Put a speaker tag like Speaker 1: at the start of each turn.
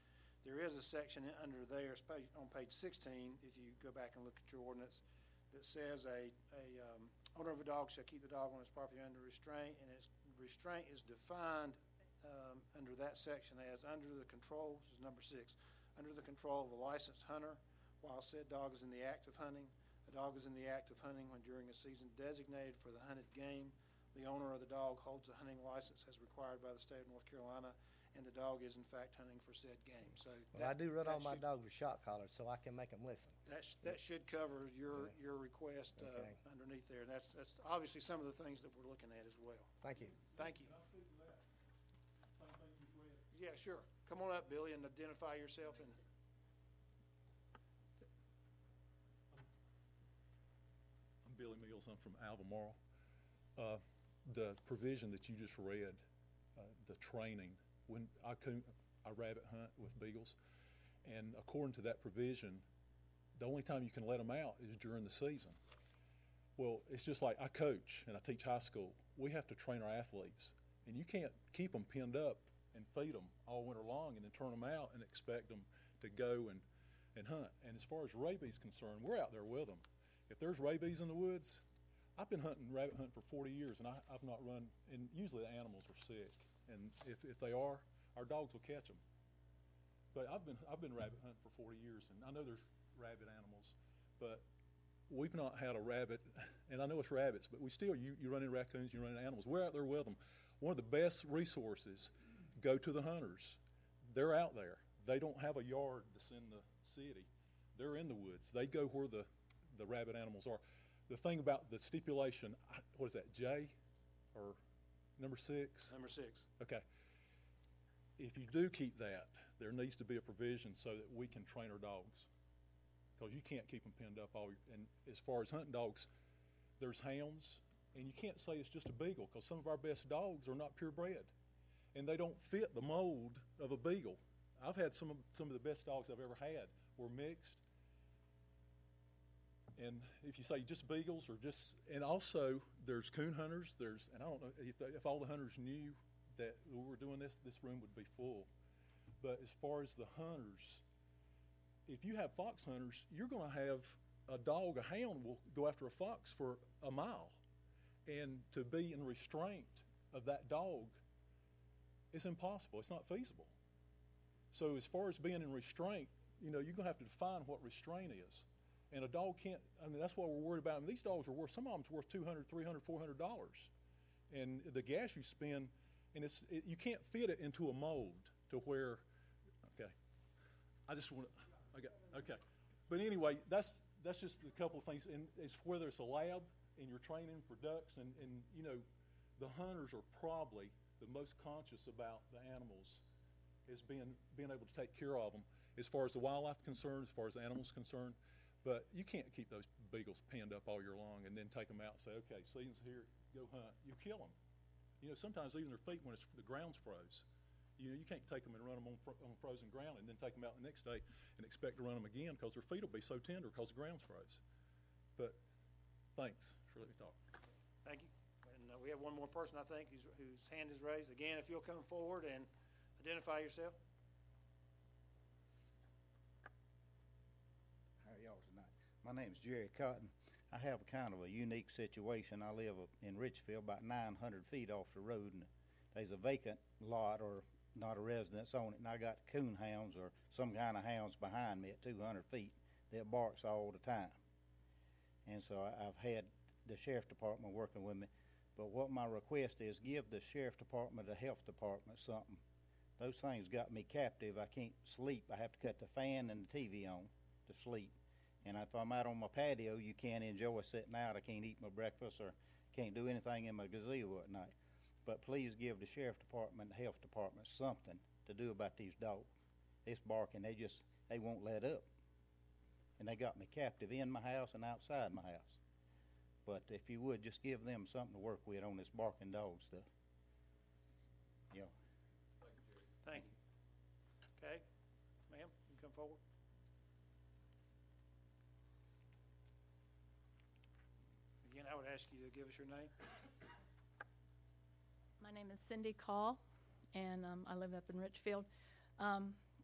Speaker 1: there is a section under there, on page sixteen, if you go back and look at your ordinance, that says a, a, um, owner of a dog shall keep the dog on his property under restraint, and it's, restraint is defined, um, under that section as under the control, this is number six, under the control of a licensed hunter while said dog is in the act of hunting. A dog is in the act of hunting when during a season designated for the hunted game. The owner of the dog holds a hunting license as required by the state of North Carolina, and the dog is in fact hunting for said game. So
Speaker 2: Well, I
Speaker 1: that-
Speaker 2: do run
Speaker 1: that
Speaker 2: all my
Speaker 1: should-
Speaker 2: dogs with shot collars so I can make them listen.
Speaker 1: That, sh- that should cover your, your request, uh,
Speaker 2: Okay.
Speaker 1: underneath there. And that's, that's obviously some of the things that we're looking at as well.
Speaker 2: Thank you.
Speaker 1: Thank you. Yeah, sure. Come on up, Billy, and identify yourself and.
Speaker 3: Billy Mills, I'm from Albemarle. Uh, The provision that you just read, uh, the training, when I coon, I rabbit hunt with beagles, and according to that provision, the only time you can let them out is during the season. Well, it's just like I coach and I teach high school. We have to train our athletes, and you can't keep them pinned up and feed them all winter long and then turn them out and expect them to go and, and hunt. And as far as rabies concerned, we're out there with them. If there's rabies in the woods, I've been hunting rabbit hunting for 40 years, and I, I've not run. And usually the animals are sick, and if, if they are, our dogs will catch them. But I've been I've been rabbit hunting for 40 years, and I know there's rabid animals, but we've not had a rabbit, and I know it's rabbits, but we still you, you run into raccoons, you run into animals. We're out there with them. One of the best resources, go to the hunters. They're out there. They don't have a yard to send the city. They're in the woods. They go where the the rabbit animals are. The thing about the stipulation, what is that, J, or number six?
Speaker 1: Number six.
Speaker 3: Okay. If you do keep that, there needs to be a provision so that we can train our dogs. Because you can't keep them pinned up all, year. and as far as hunting dogs, there's hounds, and you can't say it's just a beagle, because some of our best dogs are not purebred. And they don't fit the mold of a beagle. I've had some of, some of the best dogs I've ever had were mixed. And if you say just beagles or just, and also there's coon hunters, there's, and I don't know if, if all the hunters knew that we were doing this, this room would be full. But as far as the hunters, if you have fox hunters, you're going to have a dog, a hound will go after a fox for a mile. And to be in restraint of that dog is impossible. It's not feasible. So as far as being in restraint, you know, you're going to have to define what restraint is. And a dog can't, I mean, that's what we're worried about. Mean, these dogs are worth, some of them's worth 200 300 $400. And the gas you spend, and it's, it, you can't fit it into a mold to where, okay. I just want to, okay, okay. But anyway, that's, that's just a couple of things. And it's whether it's a lab and you're training for ducks and, and, you know, the hunters are probably the most conscious about the animals is being, being able to take care of them as far as the wildlife concerned, as far as the animals concerned. But you can't keep those beagles penned up all year long and then take them out and say, okay, season's here, go hunt. You kill them. You know, sometimes even their feet, when it's, the ground's froze, You know, you can't take them and run them on, fro- on frozen ground and then take them out the next day and expect to run them again because their feet will be so tender because the ground's froze. But thanks for letting me talk.
Speaker 1: Thank you. And uh, we have one more person, I think, whose, whose hand is raised. Again, if you'll come forward and identify yourself.
Speaker 4: How are y'all My name's Jerry Cotton. I have a kind of a unique situation. I live in Richfield, about 900 feet off the road, and there's a vacant lot or not a residence on it, and I got coon hounds or some kind of hounds behind me at 200 feet that barks all the time. And so I've had the sheriff department working with me. But what my request is, give the sheriff department, the health department something. Those things got me captive. I can't sleep. I have to cut the fan and the TV on to sleep. And if I'm out on my patio, you can't enjoy sitting out. I can't eat my breakfast or can't do anything in my gazebo at night. But please give the sheriff department, health department something to do about these dogs. This barking, they just they won't let up. And they got me captive in my house and outside my house. But if you would just give them something to work with on this barking dog stuff. Yeah.
Speaker 1: Thank you. Okay, ma'am, you come forward. I would ask you to give us your name.
Speaker 5: My name is Cindy Call, and um, I live up in Richfield. Um,